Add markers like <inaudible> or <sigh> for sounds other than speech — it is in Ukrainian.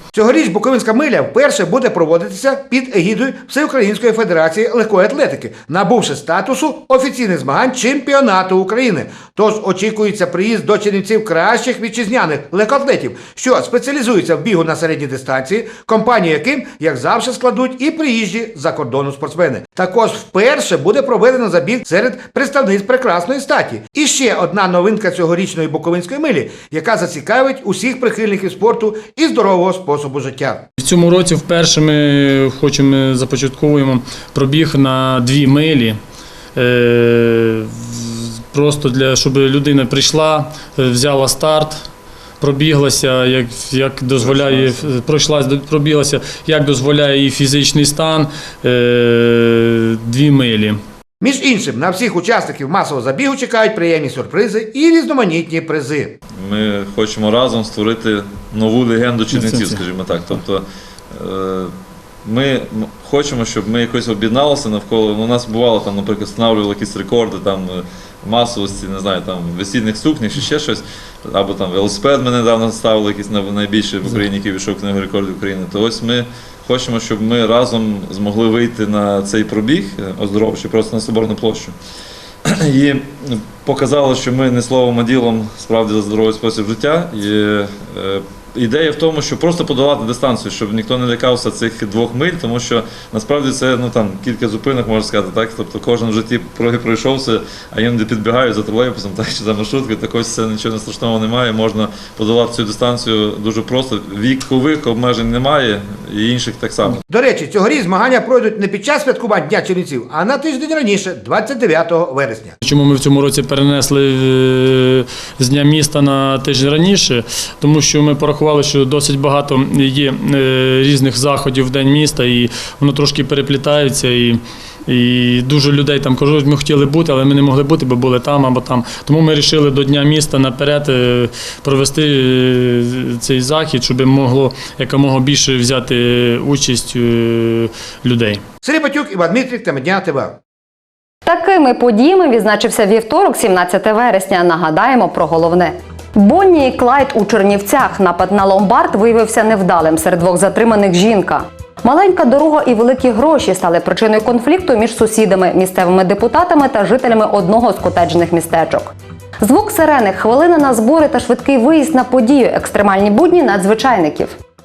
Цьогоріч Буковинська миля вперше буде проводитися під егідою Всеукраїнської федерації легкої атлетики, набувши статусу офіційних змагань чемпіонату України. Тож очікується приїзд до Чернівців кращих вітчизняних легкоатлетів, що спеціалізуються в бігу на середній дистанції, компанію яким, як завжди, складуть і приїжджі за кордону спортсмени. Також вперше буде проведено забіг серед представниць прекрасної статі. І ще одна новинка цьогорічної Буковинської милі, яка зацікавить усіх прихильників спорту і здорового способу життя. В цьому році вперше ми хочемо започатковуємо пробіг на дві милі. Е, Просто для щоб людина прийшла, е, взяла старт, пробіглася, як, як дозволяє, пройшлась, пробіглася, як дозволяє її фізичний стан, е, дві милі. Між іншим, на всіх учасників масового забігу чекають приємні сюрпризи і різноманітні призи. Ми хочемо разом створити нову легенду Чернівців, скажімо так. Тобто е, ми хочемо, щоб ми якось об'єдналися навколо. Ну, у нас бувало там, наприклад, встановлювали якісь рекорди там е, масовості, не знаю, там весільних сукнях чи ще щось. Або там велосипед ми недавно ставили якийсь на- найбільший в Україні, який війшов книгу рекордів України. То ось ми хочемо, щоб ми разом змогли вийти на цей пробіг е, оздоровчий, просто на Соборну площу. І показало, що ми не словом, а ділом справді за здоровий спосіб життя. І, е, ідея в тому, щоб просто подолати дистанцію, щоб ніхто не лякався цих двох миль, тому що насправді це ну там кілька зупинок можна сказати, так. Тобто кожен в житті проги пройшовся, а іноді підбігають за тролейбусом, <laughs> так чи за маршруткою. Так ось це нічого страшного немає. Можна подолати цю дистанцію дуже просто. Вікових обмежень немає, і інших так само. До речі, цьогоріч змагання пройдуть не під час святкувань Дня Чернівців, а на тиждень раніше, 29 вересня. Чому ми в цьому році перенесли е, з Дня міста на тиждень раніше? Тому що ми порахували, що досить багато є е, різних заходів в День міста, і воно трошки переплітається. І, і дуже людей там кажуть, ми хотіли бути, але ми не могли бути, бо були там або там. Тому ми вирішили до Дня міста наперед е, провести е, цей захід, щоб могло якомога більше взяти участь людей. Сергій Батюк, Іван Дмитрик, дня ТВ. Такими подіями відзначився вівторок, 17 вересня. Нагадаємо про головне. Бонні і Клайд у Чернівцях. Напад на ломбард виявився невдалим. Серед двох затриманих жінка. Маленька дорога і великі гроші стали причиною конфлікту між сусідами, місцевими депутатами та жителями одного з котеджних містечок. Звук сирени, хвилина на збори та швидкий виїзд на подію, екстремальні будні надзвичайників.